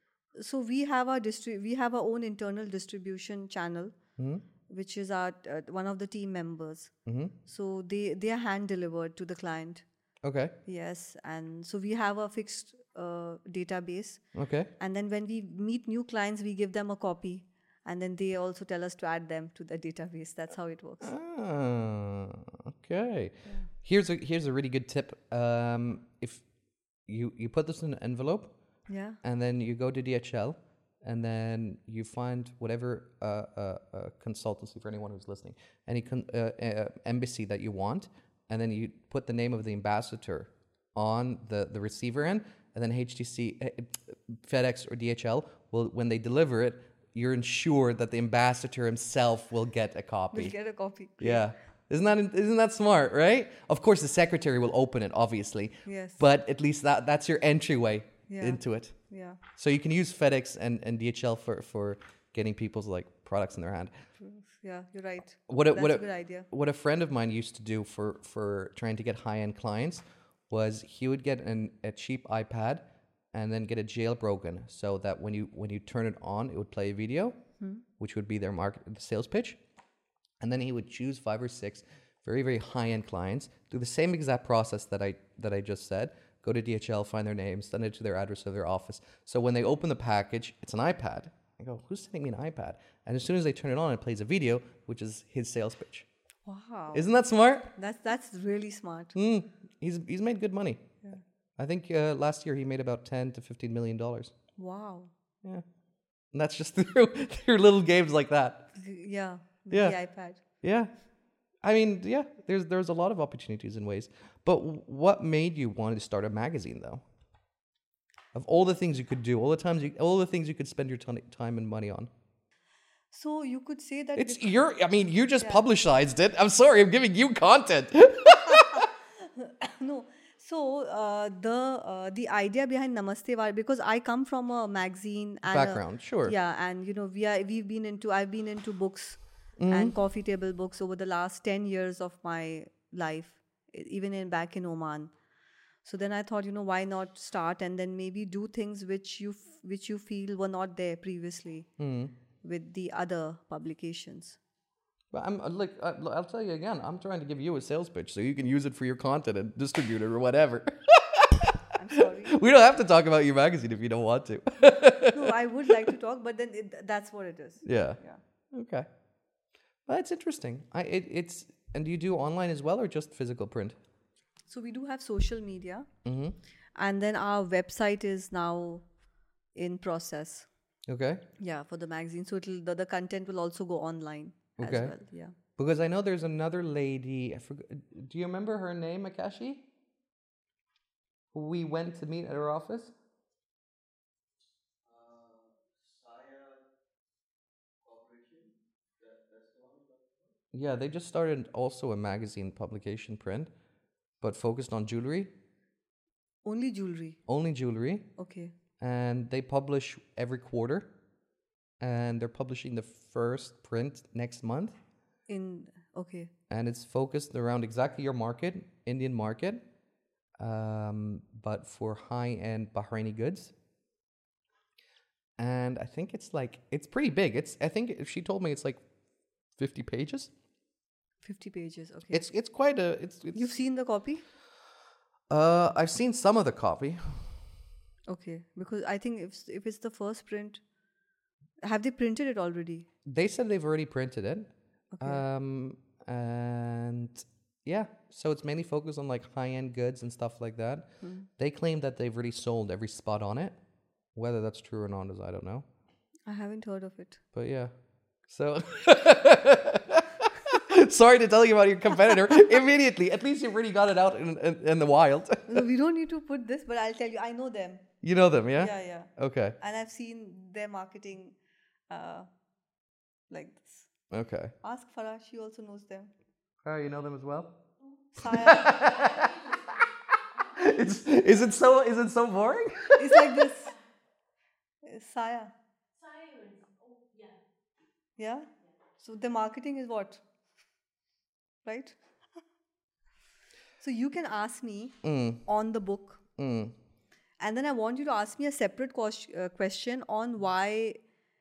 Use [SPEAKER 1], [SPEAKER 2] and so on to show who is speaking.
[SPEAKER 1] So we have our distri- we have our own internal distribution channel,
[SPEAKER 2] Mm-hmm.
[SPEAKER 1] which is our uh, one of the team members. So they they are hand delivered to the client.
[SPEAKER 2] Okay.
[SPEAKER 1] Yes, and so we have a fixed uh, database.
[SPEAKER 2] Okay.
[SPEAKER 1] and then when we meet new clients we give them a copy and then they also tell us to add them to the database that's how it works
[SPEAKER 2] Ah, okay. Here's a here's a really good tip. Um, if you you put this in an envelope
[SPEAKER 1] yeah
[SPEAKER 2] and then you go to DHL and then you find whatever uh, uh, uh, consultancy for anyone who's listening, any con- uh, uh, embassy that you want, and then you put the name of the ambassador on the the receiver end, and then HTC, eh, FedEx or DHL will when they deliver it. You're ensured that the ambassador himself will get a copy.
[SPEAKER 1] we'll get a copy
[SPEAKER 2] Yeah. Isn't that isn't that smart, right? Of course the secretary will open it obviously.
[SPEAKER 1] Yes.
[SPEAKER 2] But at least that that's your entryway
[SPEAKER 1] Yeah.
[SPEAKER 2] into it.
[SPEAKER 1] yeah
[SPEAKER 2] So you can use FedEx and, and DHL for, for getting people's like products in their hand.
[SPEAKER 1] yeah you're right
[SPEAKER 2] What a,
[SPEAKER 1] that's
[SPEAKER 2] what
[SPEAKER 1] a good idea
[SPEAKER 2] What a friend of mine used to do for for trying to get high end clients was he would get an, a cheap iPad and then get it jailbroken so that when you when you turn it on, it would play a video, which would be their market the sales pitch, and then he would choose five or six very very high end clients, do the same exact process that I that I just said. Go to DHL, find their name, send it to their address of their office. So when they open the package, it's an iPad. I go, who's sending me an iPad? And as soon as they turn it on, it plays a video, which is his sales pitch.
[SPEAKER 1] wow
[SPEAKER 2] Isn't that smart?
[SPEAKER 1] that's that's really smart
[SPEAKER 2] Hmm. He's he's made good money. I think uh, last year he made about ten to fifteen million dollars.
[SPEAKER 1] wow
[SPEAKER 2] Yeah, and that's just through through little games like that.
[SPEAKER 1] yeah with
[SPEAKER 2] Yeah.
[SPEAKER 1] the ipad
[SPEAKER 2] Yeah, I mean, yeah. There's there's a lot of opportunities and ways. But w- what made you want to start a magazine though? Of all the things you could do, all the times, you, all the things you could spend your ton- time and money on.
[SPEAKER 1] so you could say that
[SPEAKER 2] It's
[SPEAKER 1] bec-
[SPEAKER 2] your. I mean, you just publicized it. I'm sorry, I'm giving you content.
[SPEAKER 1] So uh, the uh, the idea behind Namaste Var because I come from a magazine and a-
[SPEAKER 2] Background, sure.
[SPEAKER 1] yeah, and you know we are we've been into I've been into books
[SPEAKER 2] Mm-hmm.
[SPEAKER 1] and coffee table books over the last ten years of my life, e- even in back in Oman. So then I thought, you know, why not start and then maybe do things which you f- which you feel were not there previously
[SPEAKER 2] Mm-hmm.
[SPEAKER 1] with the other publications.
[SPEAKER 2] But I'm uh, like, I- l- I'll tell you again, I'm trying to give you a sales pitch so you can use it for your content and distribute it or whatever.
[SPEAKER 1] I'm sorry.
[SPEAKER 2] we don't have to talk about your magazine if you don't want to.
[SPEAKER 1] no, I would like to talk, but then it, that's what it is.
[SPEAKER 2] yeah. Okay. Well, that's interesting. I it, it's and do you do online as well or just physical print?
[SPEAKER 1] So we do have social media, and then our website is now in process.
[SPEAKER 2] Okay.
[SPEAKER 1] Yeah, for the magazine, so it'll the, the content will also go online
[SPEAKER 2] Okay.
[SPEAKER 1] as well. Yeah,
[SPEAKER 2] Because I know there's another lady. I forgot. Do you remember her name, Akashi? Who we went to meet at her office? Yeah, they just started also a magazine publication print, but focused on jewelry,
[SPEAKER 1] only jewelry.
[SPEAKER 2] only jewelry,
[SPEAKER 1] Okay,
[SPEAKER 2] and they publish every quarter, and they're publishing the first print next month.
[SPEAKER 1] in okay,
[SPEAKER 2] and it's focused around exactly your market, Indian market, um, but for high end Bahraini goods. And I think it's like it's pretty big. It's I think if she told me it's like fifty pages.
[SPEAKER 1] fifty pages. Okay,
[SPEAKER 2] It's it's quite a it's, it's
[SPEAKER 1] you've seen the copy.
[SPEAKER 2] uh I've seen some of the copy.
[SPEAKER 1] Okay, because I think if s- if it's the first print, have they printed it already?
[SPEAKER 2] They said they've already printed it.
[SPEAKER 1] Okay.
[SPEAKER 2] Um and yeah, so it's mainly focused on like high end goods and stuff like that. They claim that they've already sold every spot on it. Whether that's true or not is I don't know.
[SPEAKER 1] I haven't heard of it.
[SPEAKER 2] But yeah. So sorry to tell you about your competitor immediately. At least you've already got it out in, in, in the wild.
[SPEAKER 1] No, we don't need to put this, but I'll tell you. I know them.
[SPEAKER 2] You know them, yeah?
[SPEAKER 1] Yeah, yeah.
[SPEAKER 2] Okay.
[SPEAKER 1] and I've seen their marketing uh, like this.
[SPEAKER 2] Okay.
[SPEAKER 1] Ask Farah, she also knows them.
[SPEAKER 2] Oh, you know them as well?
[SPEAKER 1] Saya,
[SPEAKER 2] It's, is it so is it so boring?
[SPEAKER 1] it's like this. Uh, Saya, Oh, yeah. So the marketing is what, right? so you can ask me on the book,
[SPEAKER 2] Mm.
[SPEAKER 1] and then I want you to ask me a separate ques- uh, question on why,